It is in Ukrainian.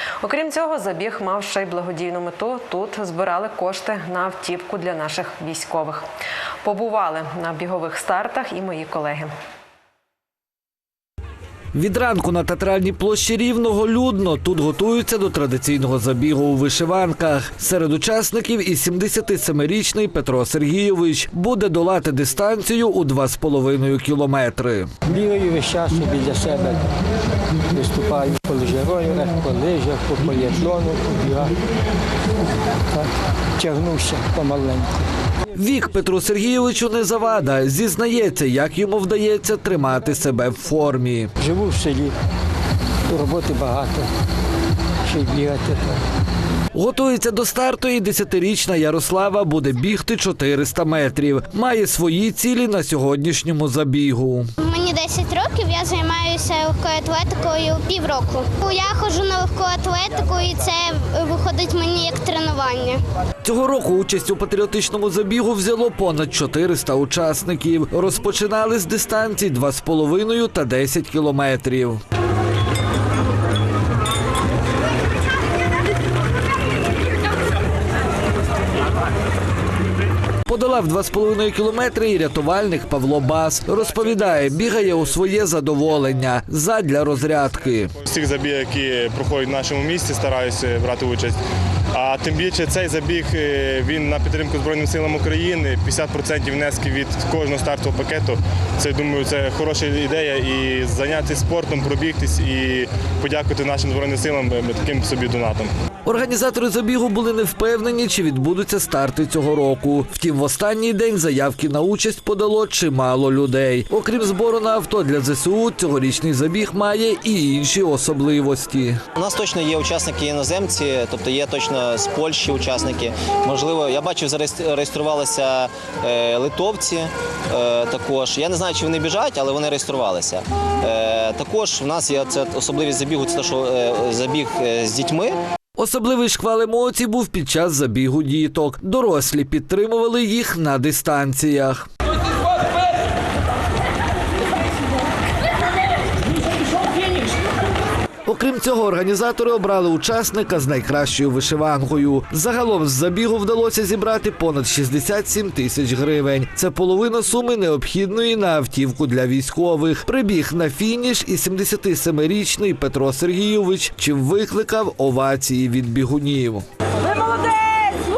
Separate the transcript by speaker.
Speaker 1: Окрім цього, забіг мав ще й благодійну мету. Тут збирали кошти на автівку для наших військових. Побували на бігових стартах і мої колеги.
Speaker 2: Від ранку на театральній площі Рівного людно. Тут готуються до традиційного забігу у вишиванках. Серед учасників і 77-річний Петро Сергійович буде долати дистанцію у 2,5 кілометри.
Speaker 3: Бігаю весь час для себе. Виступаю по лижеройорах, по лижах, по поліатлону, по. Так, помаленьку.
Speaker 2: Вік Петру Сергійовичу не завада. Зізнається, як йому вдається тримати себе в формі.
Speaker 3: Живу в селі, роботи багато, ще й бігати.
Speaker 2: Готується до старту і 10-річна Ярослава буде бігти 400 метрів. Має свої цілі на сьогоднішньому забігу.
Speaker 4: Мені 10 років, я займаюся легкою атлетикою півроку. Я ходжу на легку атлетику і це виходить мені як тренування.
Speaker 2: Цього року участь у патріотичному забігу взяло понад 400 учасників. Розпочинали з дистанцій 2,5 та 10 кілометрів. Подолав 2,5 кілометри і рятувальник Павло Бас. Розповідає, бігає у своє задоволення задля розрядки.
Speaker 5: З всіх забіг, які проходять в нашому місті, стараюся брати участь. А тим більше цей забіг е, він на підтримку Збройним силам України. 50% внески від кожного стартового пакету. Це я думаю, це хороша ідея. І зайнятися спортом, пробігтись і подякувати нашим збройним силам е, таким собі донатом.
Speaker 2: Організатори забігу були не впевнені, чи відбудуться старти цього року. Втім, в останній день заявки на участь подало чимало людей. Окрім збору на авто для ЗСУ, цьогорічний забіг має і інші особливості.
Speaker 6: У нас точно є учасники іноземці, тобто є точно з Польщі учасники. Можливо, я бачив, зареєструвалися е, литовці е, також. Я не знаю, чи вони біжать, але вони реєструвалися. Е, також в нас є це особливість забігу, це те, що забіг з дітьми.
Speaker 2: Особливий шквал емоцій був під час забігу діток. Дорослі підтримували їх на дистанціях. Окрім цього, організатори обрали учасника з найкращою вишиванкою. Загалом з забігу вдалося зібрати понад 67 тисяч гривень. Це половина суми необхідної на автівку для військових. Прибіг на фініш і 77-річний Петро Сергійович, чим викликав овації від бігунів.